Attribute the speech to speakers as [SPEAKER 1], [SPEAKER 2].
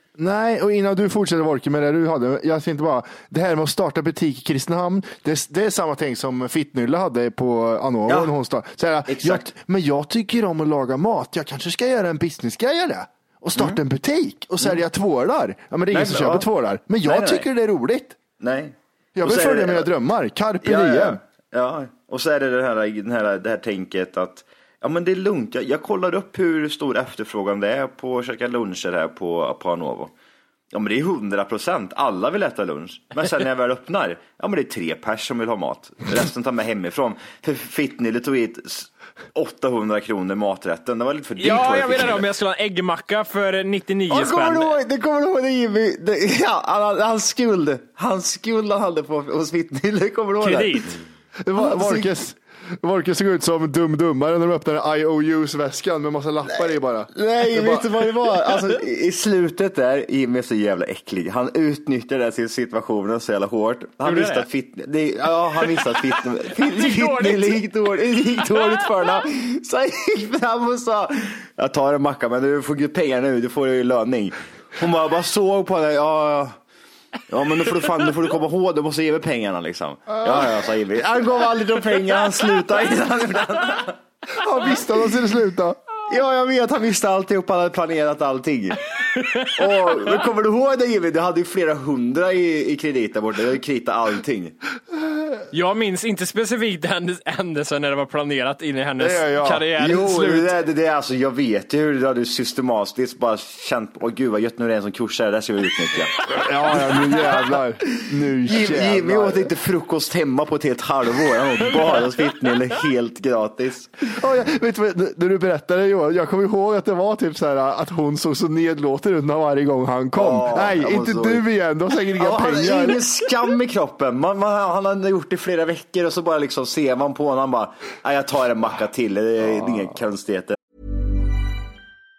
[SPEAKER 1] Nej, och innan du fortsätter Wolke med det du hade. Jag tänkte bara, det här med att starta butik i Kristinehamn. Det, det är samma tänk som Fittnylle hade på Anova.
[SPEAKER 2] Ja.
[SPEAKER 1] när hon start, så här, jag,
[SPEAKER 2] Exakt.
[SPEAKER 1] men jag tycker om att laga mat. Jag kanske ska göra en businessgrej av det. Och starta en butik och sälja tvålar. Ja, men det är ingen
[SPEAKER 2] Mm. Nej,
[SPEAKER 1] som
[SPEAKER 2] men-
[SPEAKER 1] köper
[SPEAKER 2] ja.
[SPEAKER 1] tvålar. Men jag
[SPEAKER 2] Nej, nej,
[SPEAKER 1] tycker
[SPEAKER 2] nej.
[SPEAKER 1] det är roligt.
[SPEAKER 2] Nej.
[SPEAKER 1] Jag
[SPEAKER 2] Och
[SPEAKER 1] vill
[SPEAKER 2] så är
[SPEAKER 1] följa
[SPEAKER 2] det-
[SPEAKER 1] mina drömmar. Carpe
[SPEAKER 2] Ja,
[SPEAKER 1] diem.
[SPEAKER 2] ja, ja, och så är det det här, den här, det här tänket att ja, men det är lugnt. Jag, jag kollar upp hur stor efterfrågan det är på att käka luncher här på, på Anovo. Ja men det är 100 procent, alla vill äta lunch. Men sen när jag väl öppnar, ja men det är tre pers som vill ha mat. Resten tar med hemifrån. För Fittnille tog hit s- 800 kronor maträtten, det var lite för dyrt. var
[SPEAKER 3] Ja,
[SPEAKER 2] det,
[SPEAKER 3] jag menar
[SPEAKER 2] Fittnille.
[SPEAKER 3] det, om jag skulle ha en äggmacka för 99
[SPEAKER 2] Ja, kommer
[SPEAKER 3] spänn.
[SPEAKER 2] du
[SPEAKER 3] Ja,
[SPEAKER 2] ihåg- det kommer du ihåg när Jimmy, det, ja, han, hans skuld, hans skuld han hade på, hos Fittnille, kommer du ihåg
[SPEAKER 3] Kredit.
[SPEAKER 2] det?
[SPEAKER 1] Va- Vorkes, Vorkes såg ut som dum-dummare när de öppnade IOUs-väskan med massa lappar i bara.
[SPEAKER 2] Nej,
[SPEAKER 1] Det
[SPEAKER 2] vet du vad det var? Alltså, i i slutet där, Jimmy är så jävla äcklig. Han utnyttjade sin situationen så jävla hårt. Han
[SPEAKER 3] Gjorde
[SPEAKER 2] visste
[SPEAKER 3] det?
[SPEAKER 2] att fit, det, ja, han visste att fit, fit,
[SPEAKER 3] Det gick
[SPEAKER 2] fit,
[SPEAKER 3] dåligt.
[SPEAKER 2] det gick dåligt, det gick dåligt för honom. Så han gick fram och sa, jag tar en macka men du får ju pengar nu, du får ju löning. Hon bara, bara såg på henne, ja, ja. Ja men nu får du fan, nu får du komma ihåg, du måste ge mig pengarna liksom. Ja ja, sa Jimmy. Han gav aldrig de pengar, han slutade innan.
[SPEAKER 1] Han visste att han skulle sluta.
[SPEAKER 2] Ja, jag vet. Han visste alltihop. Han hade planerat allting. Och, men kommer du ihåg det Jimmy? Du hade ju flera hundra i, i kredit där borta. Du hade kritat allting.
[SPEAKER 3] Jag minns inte specifikt den händelsen när det var planerat in i hennes
[SPEAKER 1] Det gör jag.
[SPEAKER 3] karriär.
[SPEAKER 2] Jo, det,
[SPEAKER 3] slut.
[SPEAKER 2] där- det, det, alltså, jag vet ju hur du hade systematiskt bara känt, åh gud vad gött nu är det en som kursar, det där ska vi utnyttja.
[SPEAKER 1] Ja, ja, nu jävlar. Nu
[SPEAKER 2] Jim- Jimmy åt
[SPEAKER 1] jävlar.
[SPEAKER 2] inte frukost hemma på ett helt halvår. Han åt bara Spitnille helt gratis.
[SPEAKER 1] Ja, jag, vet du, vad- när du berättade Johan, jag kommer ihåg att det var typ så här att hon såg så nedlåten ut när varje gång han kom.
[SPEAKER 2] Ja, jag
[SPEAKER 1] Nej,
[SPEAKER 2] var
[SPEAKER 1] inte
[SPEAKER 2] så-
[SPEAKER 1] du igen. Du har säkert inga
[SPEAKER 2] Ja, han har
[SPEAKER 1] pengar.
[SPEAKER 2] ingen skam i kroppen. Man, man, han har gjort det i flera veckor och så bara liksom ser man på honom. Han bara, "Nej, jag tar en macka till. Det är inga konstigheter.